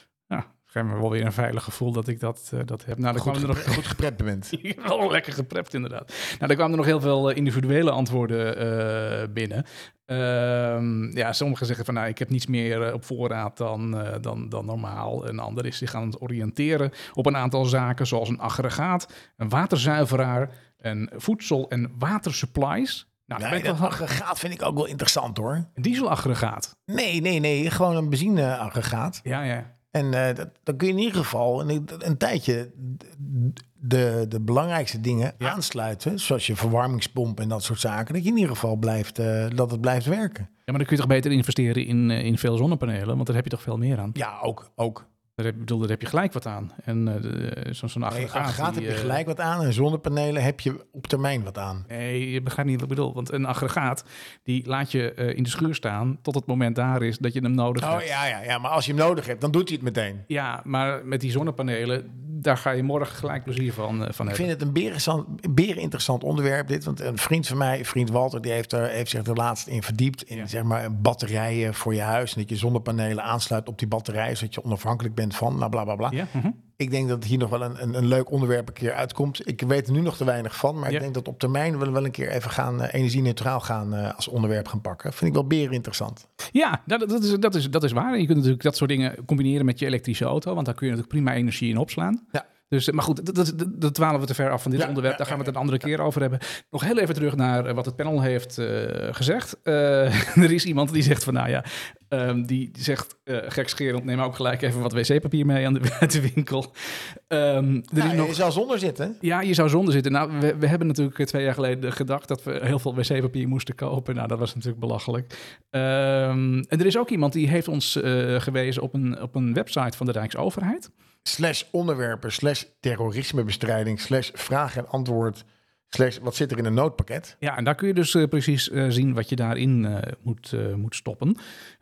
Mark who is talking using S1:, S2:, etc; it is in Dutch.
S1: ja, geeft me wel weer een veilig gevoel dat ik dat, uh, dat heb. Nou,
S2: goed,
S1: er
S2: nog... goed geprept bent.
S1: wel lekker geprept, inderdaad. Nou, er kwamen er nog heel veel uh, individuele antwoorden uh, binnen. Uh, ja, sommigen zeggen van, nou, ik heb niets meer op voorraad dan, dan, dan normaal. Een ander is zich aan het oriënteren op een aantal zaken, zoals een aggregaat, een waterzuiveraar, een voedsel- en watersupplies.
S2: Nou, nee, dat wel... aggregaat vind ik ook wel interessant, hoor.
S1: Een dieselaggregaat?
S2: Nee, nee, nee. Gewoon een benzineaggregaat.
S1: Ja, ja.
S2: En uh, dat, dan kun je in ieder geval een, een tijdje de, de belangrijkste dingen ja. aansluiten. Zoals je verwarmingspomp en dat soort zaken. Dat je in ieder geval blijft, uh, dat het blijft werken.
S1: Ja, maar dan kun je toch beter investeren in, uh, in veel zonnepanelen? Want daar heb je toch veel meer aan?
S2: Ja, ook. ook.
S1: Daar heb, bedoel, daar heb je gelijk wat aan. En uh, zo'n zo
S2: aggregaat, aggregaat die, heb je gelijk wat aan. En zonnepanelen heb je op termijn wat aan.
S1: Nee, je begrijpt niet wat ik bedoel. Want een aggregaat, die laat je uh, in de schuur staan... tot het moment daar is dat je hem nodig
S2: oh,
S1: hebt.
S2: Oh ja, ja, ja, maar als je hem nodig hebt, dan doet hij het meteen.
S1: Ja, maar met die zonnepanelen... daar ga je morgen gelijk plezier van, uh, van
S2: ik
S1: hebben.
S2: Ik vind het een beren, beren interessant onderwerp dit. Want een vriend van mij, vriend Walter... die heeft, er, heeft zich er laatst in verdiept... in ja. zeg maar batterijen voor je huis. En dat je zonnepanelen aansluit op die batterij... zodat je onafhankelijk bent van... Nou, bla, bla, bla.
S1: Ja, uh-huh.
S2: Ik denk dat hier nog wel een, een, een, leuk onderwerp een keer uitkomt. Ik weet er nu nog te weinig van, maar
S1: Ja.
S2: ik denk dat op termijn we wel een keer even gaan uh, energie-neutraal gaan uh, als onderwerp gaan pakken. Vind ik wel beren interessant.
S1: Ja, dat, dat, is, dat, is, dat is waar. En je kunt natuurlijk dat soort dingen combineren met je elektrische auto, want daar kun je natuurlijk prima energie in opslaan.
S2: Ja.
S1: Dus, maar goed, dat, dat, dat dwalen we te ver af van dit
S2: Ja,
S1: onderwerp. Daar gaan we het een andere keer over hebben. Nog heel even terug naar uh, wat het panel heeft uh, gezegd. Uh, er is iemand die zegt van, nou ja, um, die zegt uh, gekscherend, neem ook gelijk even wat wc-papier mee aan de, uit de winkel. Um, er
S2: Ja,
S1: is nog,
S2: Je zou zonder zitten.
S1: ja, je zou zonder zitten. Nou, we, we hebben natuurlijk eh, twee jaar geleden gedacht dat we heel veel wc-papier moesten kopen. Nou, dat was natuurlijk belachelijk. Ehm, en er is ook iemand die heeft ons uh, gewezen op een, op een website van de Rijksoverheid.
S2: Slash onderwerpen, slash terrorismebestrijding, slash vraag en antwoord, slash wat zit er in een noodpakket.
S1: Ja, en daar kun je dus uh, precies uh, zien wat je daarin uh, moet, moet stoppen.